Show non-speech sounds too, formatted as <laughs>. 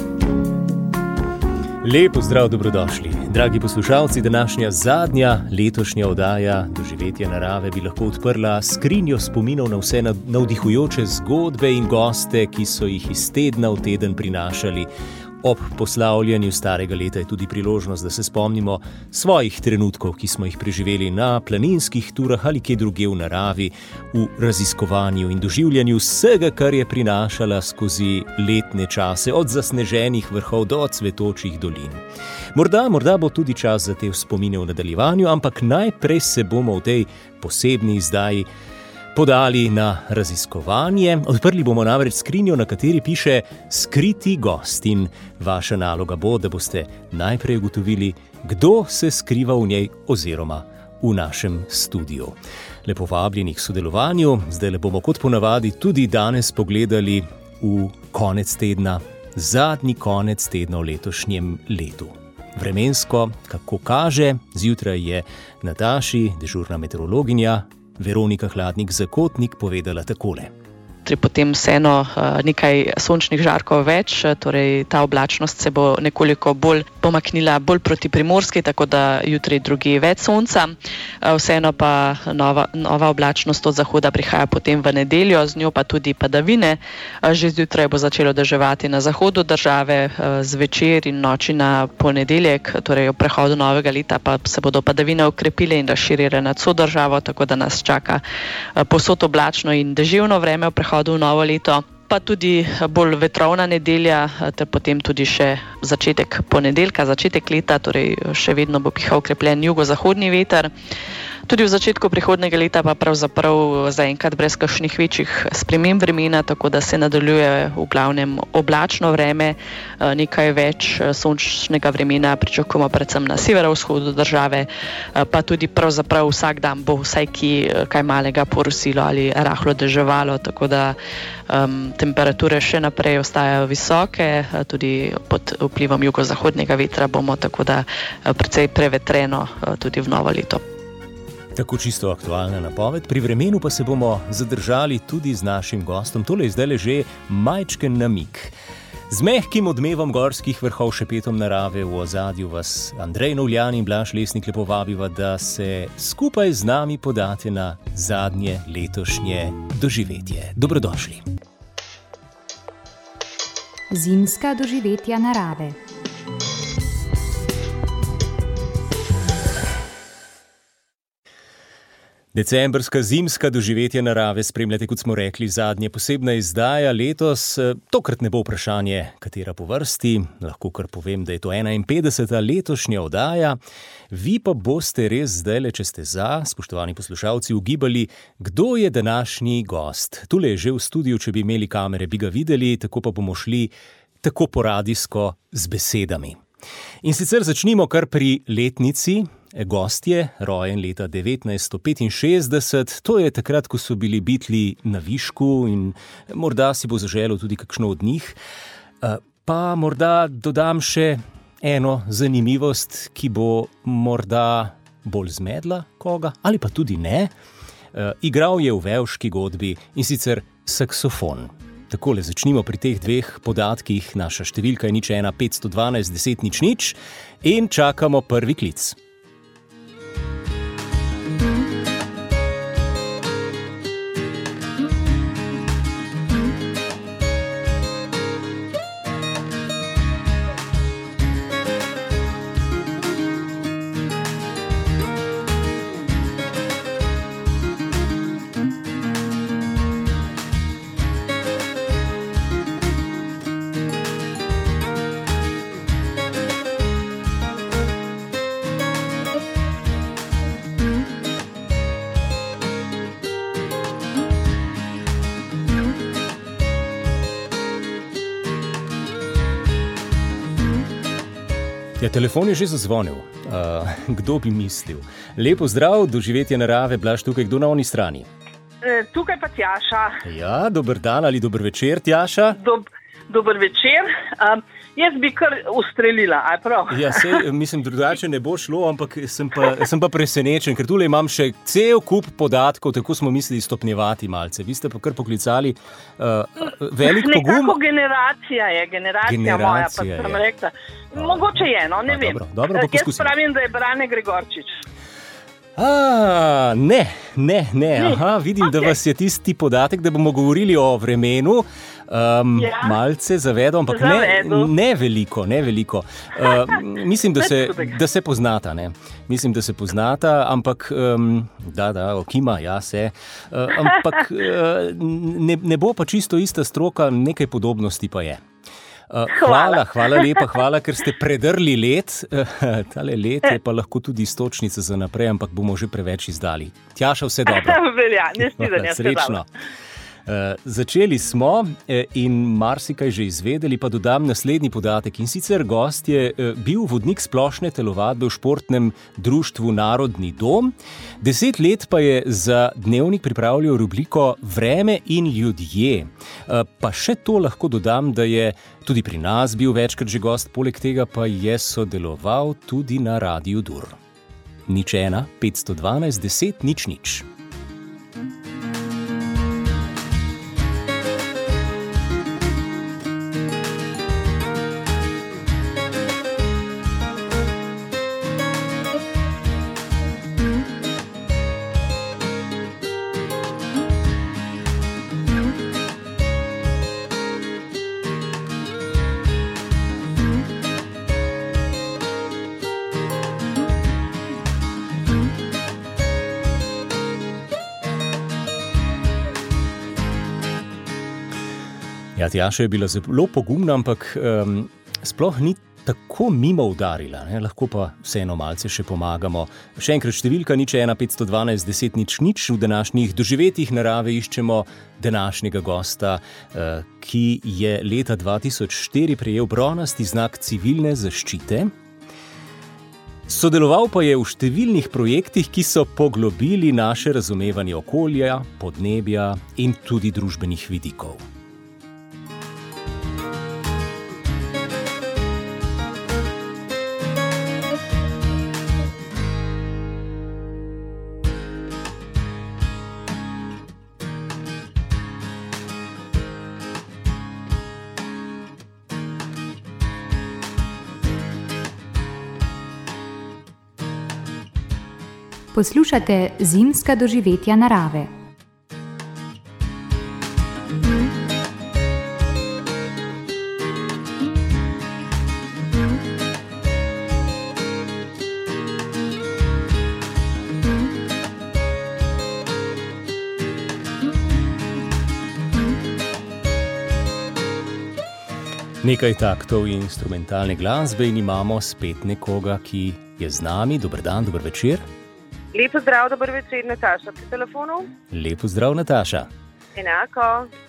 Lepo zdrav, dobrodošli. Dragi poslušalci, današnja zadnja letošnja oddaja Doživetja narave bi lahko odprla skrinjo spominov na vse navdihujoče zgodbe in goste, ki so jih iz tedna v teden prinašali Ob poslavljanju starega leta je tudi priložnost, da se spomnimo svojih trenutkov, ki smo jih preživeli na planinskih turah ali kje druge v naravi, v raziskovanju in doživljanju vsega, kar je prinašala skozi letne čase, od zasneženih vrhov do cvetočih dolin. Morda, morda bo tudi čas za te spomine v nadaljevanju, ampak najprej se bomo v tej posebni izdaji podali na raziskovanje. Odprli bomo namreč skrinjo, na kateri piše Skriti gost. In vaša naloga bo, da boste najprej ugotovili, kdo se skriva v njej oziroma v našem studiu. Lepo vabljeni k sodelovanju, zdaj le bomo kot ponavadi tudi danes pogledali v konec tedna, zadnji konec tedna v letošnjem letu. Vremensko, kako kaže, zjutraj je Nataši, dežurna meteorologinja, Veronika Hladnik Zakotnik povedala takole jutri potem vseeno eh, nekaj sončnih žarkov več, eh, torej ta oblačnost se bo nekoliko bolj pomaknila bolj proti primorski, tako da jutri drugi več sonca. Eh, vseeno pa nova, nova oblačnost od zahoda prihaja potem v nedeljo, z njo pa tudi padavine. Že zjutraj bo začelo deževati na zahodu države, zvečer in noči na ponedeljek, torej v prehodu novega leta pa se bodo padavine okrepile in razširile nad vso državo, tako da nas čaka posod oblačno in deževno vreme v prehodu prihodu v novo leto, pa tudi bolj vetrovna nedelja, ter potem tudi še začetek ponedeljka, začetek leta, torej še vedno bo pihal ukrepljen jugozahodni veter. Tudi v začetku prihodnega leta pa pravzaprav zaenkrat brez kakšnih večjih sprememb vremena, tako da se nadaljuje v glavnem oblačno vreme, eh, nekaj več eh, sončnega vremena pričakujemo predvsem na severovzhodu države, eh, pa tudi pravzaprav vsak dan bo vsaj ki kaj malega porosilo ali rahlo deževalo, tako da um, temperature še naprej ostajajo visoke, tudi pod vplivom jugozahodnega vetra bomo tako da precej prevetreno tudi v novo leto. Tako čisto aktualna napoved, pri vremenu pa se bomo zadržali tudi z našim gostom. Tole je zdaj že majčken namik. Z mehkim odmevom gorskih vrhov, še petom narave v ozadju, vas Andrej Novljan in Blaž Lesnik lepo vabiva, da se skupaj z nami podate na zadnje letošnje doživetje. Dobrodošli. Zimska doživetja narave. Decembrska zimska doživetja narave spremljate, kot smo rekli, zadnje posebna izdaja letos. Tokrat ne bo vprašanje, katera po vrsti, lahko kar povem, da je to 51. letošnja oddaja. Vi pa boste res zdaj, če ste za, spoštovani poslušalci, ugibali, kdo je današnji gost. Tule je že v studiu, če bi imeli kamere, bi ga videli, tako pa bomo šli tako poradijsko z besedami. In sicer začnimo kar pri letnici, gost je rojen leta 1965, to je takrat, ko so bili bitli na višku in morda si bo zaželel tudi kakšno od njih. Eh, pa morda dodam še eno zanimivost, ki bo morda bolj zmedla koga, ali pa tudi ne. Uh, igral je v velški godbi in sicer saksofon. Tako le začnimo pri teh dveh podatkih. Naša številka je nič 1, 512, 10, nič nič in čakamo prvi klic. Telefon je že zazvonil. Uh, kdo bi mislil? Lepo zdrav, doživetje narave, blaš tukaj, kdo na oni strani. E, tukaj pa Tjaša. Ja, dober dan ali dober večer, Tjaša. Dob, dober večer. Um, Jaz bi kar ustrelila, aj prav. Ja, sej, <laughs> mislim, drugače ne bo šlo, ampak sem pa, sem pa presenečen, ker tukaj imam še cel kup podatkov, tako smo mislili stopnjevati malce. Vi ste pa kar poklicali uh, velik Nekako pogum. generacija je, generacija, generacija moja, pa sem je. rekla. Mogoče je, no, ne A, vem. dobro, dobro, Jaz poskusila. pravim, da je Brane Gregorčič. A, ne, ne, ne. Aha, vidim, da Okej. vas je tisti podatek, da bomo govorili o vremenu. Um, Ja. Malce zavedam, ampak ne, Zavedel. ne veliko. Ne veliko. Uh, mislim, da se, da se poznata. Ne? Mislim, da se poznata, ampak um, da, da, okima, ja, se. Uh, ampak uh, <laughs> ne, ne bo pa čisto ista stroka, nekaj podobnosti pa je. Uh, hvala, hvala lepa, <laughs> hvala, ker ste predrli let. Uh, <laughs> tale let je pa lahko tudi istočnica za naprej, ampak bomo že preveč izdali. Tjaša, vse dobro. Velja, ne stidanje, Srečno. Uh, začeli smo eh, in marsikaj že izvedeli, pa dodam naslednji podatek. In sicer gost je eh, bil vodnik splošne telovadbe v športnem društvu Narodni dom, deset let pa je za dnevnik pripravljal rubriko Vreme in ljudje. Pa še to lahko dodam, da je tudi pri nas bil večkrat že gost, poleg tega pa je sodeloval tudi na Radiu Dur. Nič ena, 512, 10, nič nič. Ja, Tjaša je bila zelo pogumna, ampak um, sploh ni tako mimo udarila, ne? lahko pa vseeno malce še pomagamo. Še enkrat številka nič 1, 512, 10, nič nič. V današnjih doživetjih narave iščemo današnjega gosta, uh, ki je leta 2004 prejel bronasti znak civilne zaščite. Sodeloval pa je v številnih projektih, ki so poglobili naše razumevanje okolja, podnebja in tudi družbenih vidikov. Poslušate zimska doživetja narave. Nekaj taktov in instrumentalne glasbe in imamo spet nekoga, ki je z nami. Dober dan, dober večer. Lepo zdrav, dober večer, Nataša pri telefonu. Lepo zdrav, Nataša. Enako.